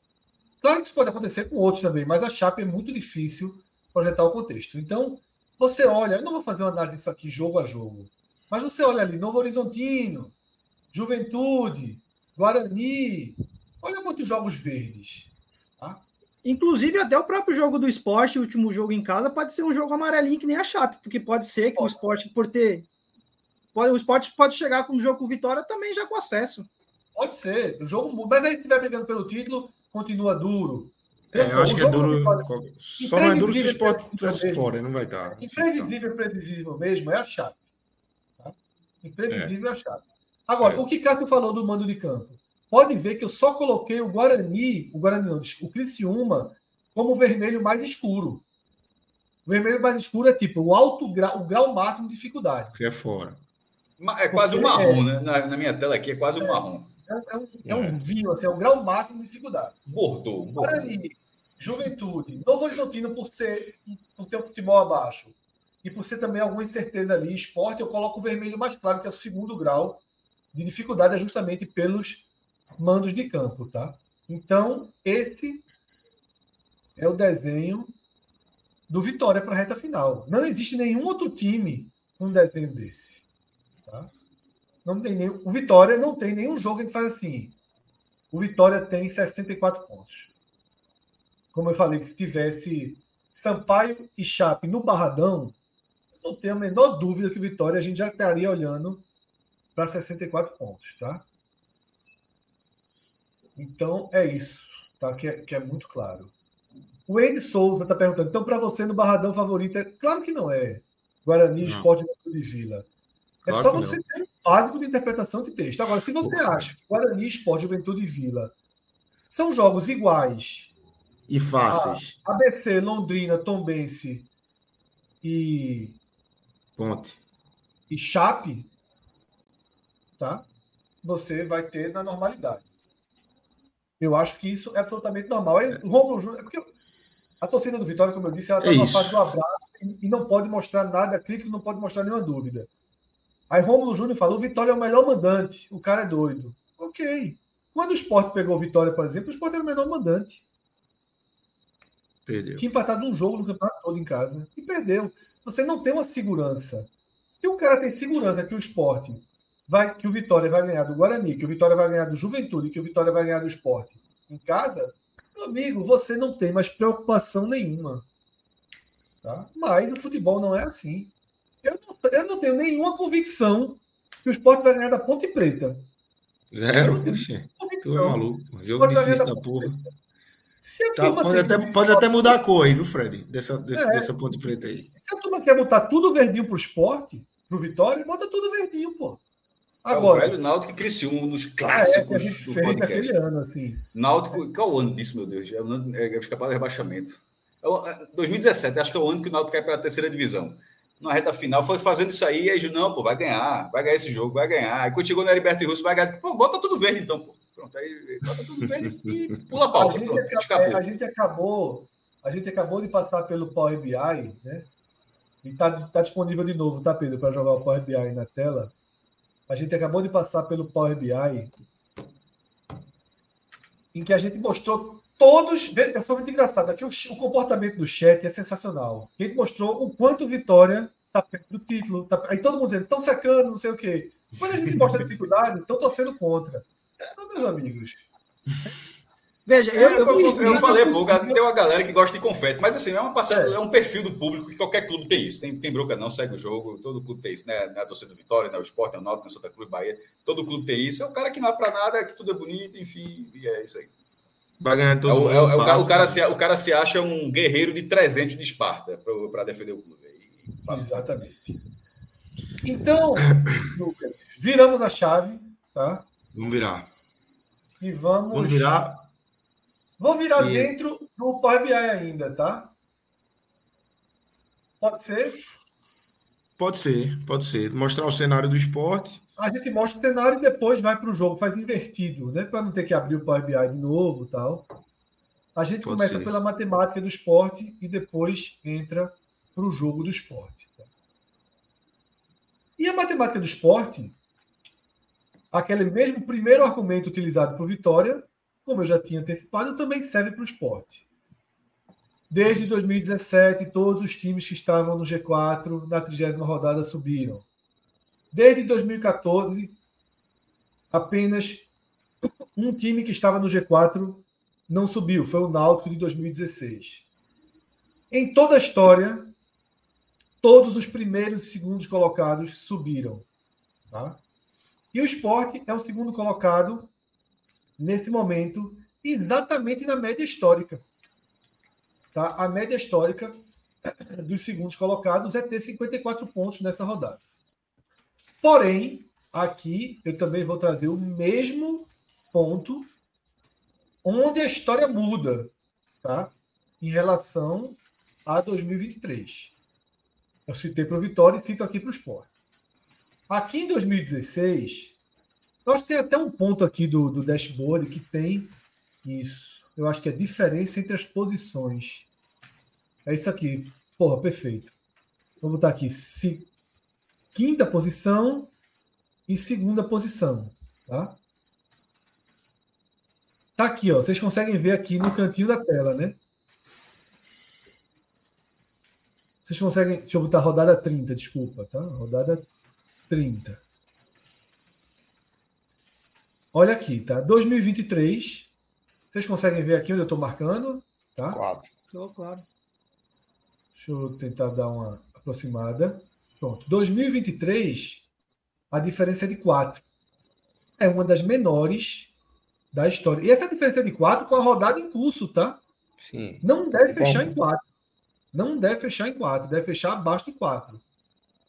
Claro que isso pode acontecer com outros também, mas a Chape é muito difícil projetar o contexto. Então, você olha, eu não vou fazer uma análise disso aqui jogo a jogo, mas você olha ali, Novo Horizontino, Juventude, Guarani, olha quantos jogos verdes. Inclusive, até o próprio jogo do esporte, o último jogo em casa, pode ser um jogo amarelinho que nem a Chape, porque pode ser que pode. o esporte, por ter. Pode, o esporte pode chegar com um jogo com vitória também já com acesso. Pode ser. O jogo, mas aí se estiver brigando pelo título, continua duro. É, eu acho que é duro. Só não é duro se o esporte estivesse fora, não vai estar. Imprevisível e previsível mesmo é a Chape. Tá? Imprevisível é. é a Chape. Agora, é. o que Cássio falou do mando de campo? Pode ver que eu só coloquei o Guarani, o Guarani não, o Criciúma, como vermelho mais escuro. O vermelho mais escuro é tipo o alto grau, o grau máximo de dificuldade. Que é fora. É quase Porque um marrom, é, né? Na, na, minha tela aqui é quase um marrom. É, é, um, é, um, vinho, assim, é o grau máximo de dificuldade. Bordou. Guarani, Juventude, Novo Horizontino por ser por ter o futebol abaixo e por ser também alguma incerteza ali, esporte, eu coloco o vermelho mais claro, que é o segundo grau de dificuldade, é justamente pelos mandos de campo, tá? Então, este é o desenho do Vitória para a reta final. Não existe nenhum outro time com um desenho desse. Tá? Não tem nenhum, o Vitória não tem nenhum jogo que faz assim. O Vitória tem 64 pontos. Como eu falei, que se tivesse Sampaio e Chape no Barradão, não tenho a menor dúvida que o Vitória a gente já estaria olhando para 64 pontos, tá? Então é isso, tá? Que é, que é muito claro. O Ed Souza está perguntando, então para você no Barradão favorito é claro que não é. Guarani, não. Esporte de Vila. É claro só você não. ter um básico de interpretação de texto. Agora, se você acha que Guarani, Esporte, Juventude e Vila são jogos iguais e fáceis. ABC, Londrina, Tombense e Ponte e Chape, tá? Você vai ter na normalidade. Eu acho que isso é absolutamente normal. É, o Romulo Júnior, é porque a torcida do Vitória, como eu disse, ela está é na fase do abraço e, não pode mostrar nada crítico, não pode mostrar nenhuma dúvida. Aí Romulo Júnior falou: o Vitória é o melhor mandante, o cara é doido. Ok. Quando o Sport pegou o Vitória, por exemplo, o Sport era o menor mandante. Perdeu. Tinha empatado um jogo no campeonato todo em casa e perdeu. Você não tem uma segurança. Se o cara tem segurança que o esporte vai, que o Vitória vai ganhar do Guarani, que o Vitória vai ganhar do Juventude, que o Vitória vai ganhar do esporte em casa, meu amigo, você não tem mais preocupação nenhuma. Tá? Mas o futebol não é assim. Eu não, eu não tenho nenhuma convicção que o esporte vai ganhar da Ponte Preta. Zero, puxa. Tu é maluco. Jogo difícil da porra. Tá, pode, até, pode até mudar a cor aí, viu, Fred? Dessa, desse, é, dessa ponte preta aí. Se a turma quer botar tudo verdinho pro esporte, pro Vitória, bota tudo verdinho, pô. Agora, é o velho Náutico e Criciúma, um dos clássicos é, é do podcast. Ano, assim. Náutico, qual o ano disso, meu Deus? É, é escapar do rebaixamento. É 2017, acho que é o ano que o Náutico cai para a terceira divisão. Na reta final, foi fazendo isso aí, aí não, pô, vai ganhar, vai ganhar esse jogo, vai ganhar. Aí quando chegou no Heriberto e Russo, vai ganhar. Pô, bota tudo verde então, pô. Pronto, aí bota tudo verde e pula a pau. A gente, acabou, a gente acabou, a gente acabou de passar pelo Power BI, né? E tá, tá disponível de novo, tá, Pedro, para jogar o Power BI na tela. A gente acabou de passar pelo Power BI, em que a gente mostrou todos. Foi muito engraçado. Aqui o, o comportamento do chat é sensacional. A gente mostrou o quanto Vitória está perto do título. Tá, aí todo mundo dizendo, estão secando, não sei o quê. Quando a gente mostra a dificuldade, estão torcendo contra. Então, meus amigos. Veja, eu, eu, eu, eu falei, pô, tem uma galera que gosta de confete, mas assim, é uma passada, é. é. um perfil do público que qualquer clube tem isso. Tem, tem bronca não, segue o jogo, todo clube tem isso, né? Na é torcida do Vitória, né? o Sport, é o Náutico, o Santa Cruz, Bahia, todo clube tem isso. É o cara que não é pra nada, que tudo é bonito, enfim, e é isso aí. Vai ganhar todo é, mundo. É, o, fácil, o, cara se, o cara se acha um guerreiro de 300 de Esparta para defender o clube. Exatamente. Então, Lucas, viramos a chave, tá? Vamos virar. E vamos. Vamos virar Vou virar e... dentro do Power BI ainda, tá? Pode ser? Pode ser, pode ser. Mostrar o cenário do esporte. A gente mostra o cenário e depois vai para o jogo, faz invertido, né? Para não ter que abrir o Power BI de novo tal. A gente pode começa ser. pela matemática do esporte e depois entra para o jogo do esporte. E a matemática do esporte, aquele mesmo primeiro argumento utilizado por Vitória, como eu já tinha antecipado, também serve para o esporte. Desde 2017, todos os times que estavam no G4 na 30 rodada subiram. Desde 2014, apenas um time que estava no G4 não subiu, foi o Náutico de 2016. Em toda a história, todos os primeiros e segundos colocados subiram. Tá? E o esporte é o segundo colocado nesse momento, exatamente na média histórica. Tá? A média histórica dos segundos colocados é ter 54 pontos nessa rodada. Porém, aqui eu também vou trazer o mesmo ponto onde a história muda tá? em relação a 2023. Eu citei para o Vitória e cito aqui para o Sport. Aqui em 2016, nós temos até um ponto aqui do, do dashboard que tem isso eu acho que é a diferença entre as posições. É isso aqui. Porra, perfeito. Vamos botar aqui. Se, quinta posição e segunda posição. Tá? Tá aqui, ó. Vocês conseguem ver aqui no cantinho da tela, né? Vocês conseguem. Deixa eu botar rodada 30, desculpa, tá? Rodada 30. Olha aqui, tá? 2023 vocês conseguem ver aqui onde eu estou marcando? Tá? Quatro. Oh, claro. Deixa eu tentar dar uma aproximada. Pronto. 2023, a diferença é de 4. É uma das menores da história. E essa diferença é de 4 com a rodada em curso, tá? Sim. Não deve fechar Bom. em 4. Não deve fechar em 4. Deve fechar abaixo de 4.